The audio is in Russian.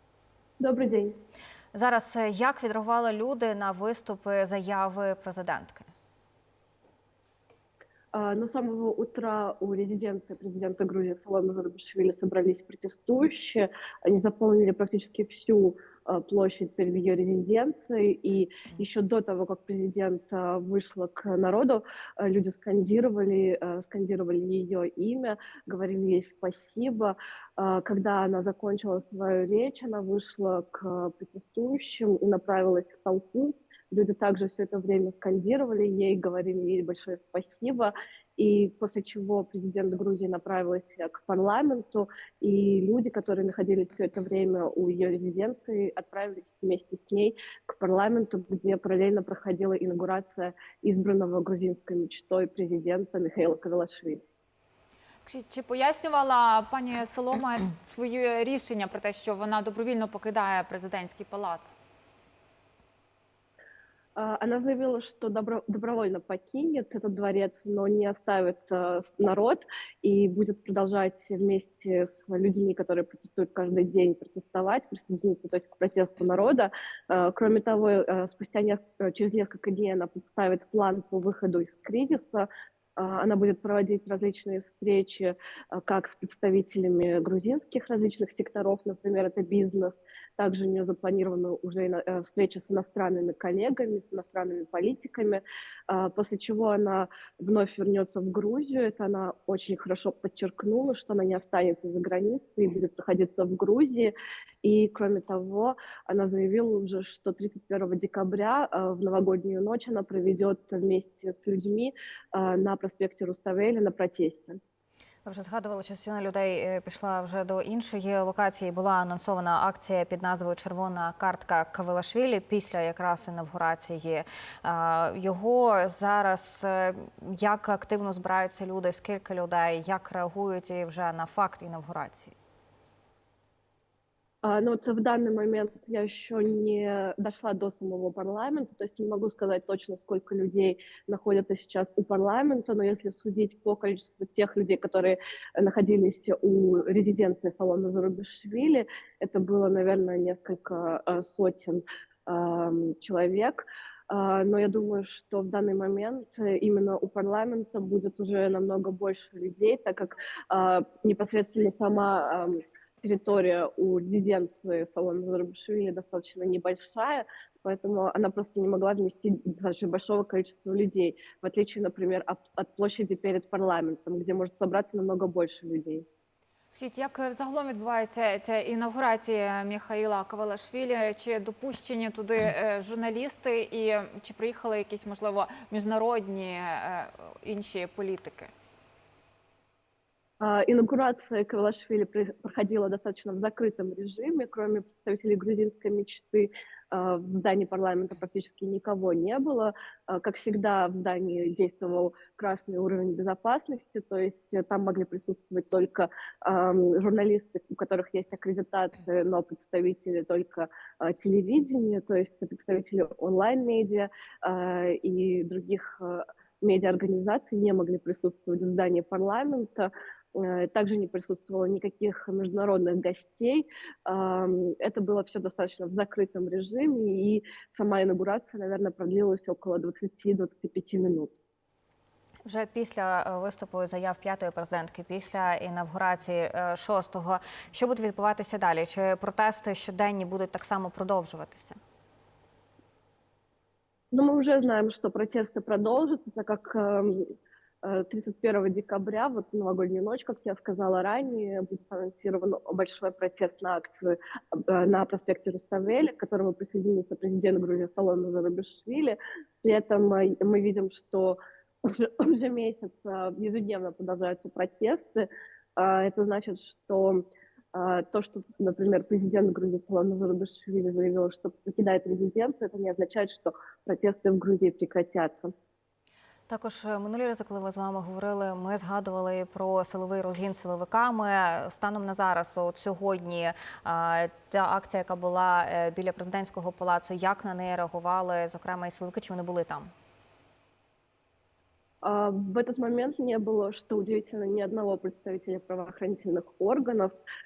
Добрий день. Зараз е, як відреагували люди на виступи заяви президентки? Но с самого утра у резиденции президента Грузии Салона Зарубишвили собрались протестующие. Они заполнили практически всю площадь перед ее резиденцией. И еще до того, как президент а, вышла к народу, а, люди скандировали, скандировали ее имя, говорили ей спасибо. Когда она закончила свою речь, она вышла к протестующим и направилась к толпу люди также все это время скандировали ей, говорили ей большое спасибо, и после чего президент Грузии направился к парламенту, и люди, которые находились все это время у ее резиденции, отправились вместе с ней к парламенту, где параллельно проходила инаугурация избранного грузинской мечтой президента Михаила Кавелашвили. Чи, чи пояснювала пані Солома своє рішення про те, що вона добровільно покидає президентський палац? А, Она заявила, что добро- добровольно покинет этот дворец, но не оставит э, народ и будет продолжать вместе с людьми, которые протестуют каждый день, протестовать, присоединиться то есть, к протесту народа. Э, Кроме того, э, спустя неск- э, через несколько дней она представит план по выходу из кризиса. А, Она будет проводить различные встречи э, как с представителями грузинских различных секторов, например, это бизнес, также у нее запланирована уже э, встреча с иностранными коллегами, с иностранными политиками, а, после чего она вновь вернется в Грузию. Это она очень хорошо подчеркнула, что она не останется за границей и будет находиться в Грузии. И, кроме того, она заявила уже, что 31 декабря в новогоднюю ночь она проведет вместе с людьми на проспекте Руставелі на протесті. Ви вже згадували, що частина людей е, пішла вже до іншої локації. Була анонсована акція під назвою Червона картка Кавелашвілі після якраз інавгурації. Його зараз е, як активно збираються люди, скільки людей, як реагують вже на факт інавгурації? А, Ну, вот в данный момент я еще не дошла до самого парламента, то есть не могу сказать точно, сколько людей находятся сейчас у парламента, но если судить по количеству тех людей, которые находились у резиденции салона Зарубишвили, это было, наверное, несколько э, сотен ам, человек. А, Но я думаю, что в данный момент именно у парламента будет уже намного больше людей, так как а, непосредственно сама ам, территория у резиденции салона Зарубишвили достаточно небольшая, поэтому она просто не могла вместить достаточно большого количества людей, в отличие, например, от, от площади перед парламентом, где может собраться намного больше людей. Скажіть, як загалом відбувається ця інаугурація Міхаїла Кавалашвілі? Чи допущені туди е, журналісти, і чи приїхали якісь можливо міжнародні е, інші політики? А, Инаугурация Кавалашвили проходила достаточно в закрытом режиме, кроме представителей грузинской мечты. а, В здании парламента практически никого не было. А, Как всегда, в здании действовал красный уровень безопасности, то есть э, там могли присутствовать только журналисты, у которых есть аккредитация, но представители только телевидения, то есть представители онлайн-медиа и других а, медиаорганизаций не могли присутствовать в здании парламента. Э, также не присутствовало никаких международных гостей. Это было все достаточно в закрытом режиме, и сама інаугурація, наверное, продлилась около 20-25 минут. Вже після е, виступу заяв п'ятої президентки, після інавгурації е, шостого, що буде відбуватися далі? Чи протести щоденні будуть так само продовжуватися? Ну, ми вже знаємо, що протести продовжаться, так як ем, 31 декабря, вот новогоднюю ночь, как я сказала ранее, будет анонсирован большой протест на акции э, на проспекте Руставели, к которому присоединится президент Грузии Салон Зарубишвили. При этом э, мы видим, что уже, уже месяц э, ежедневно продолжаются протесты. Это значит, что то, что, например, президент Грузии Салон Зарубишвили заявил, что покидает резиденцию, это не означает, что протесты в Грузии прекратятся. Також е, минулі рази, коли ми з вами говорили, ми згадували про силовий розгін силовиками. Станом на зараз, от сьогодні, е, та акція, яка була е, біля президентського палацу, як на неї реагували, зокрема, і силовики, чи вони були там? В этот момент не было, что удивительно, ни одного представителя правоохранительных органов.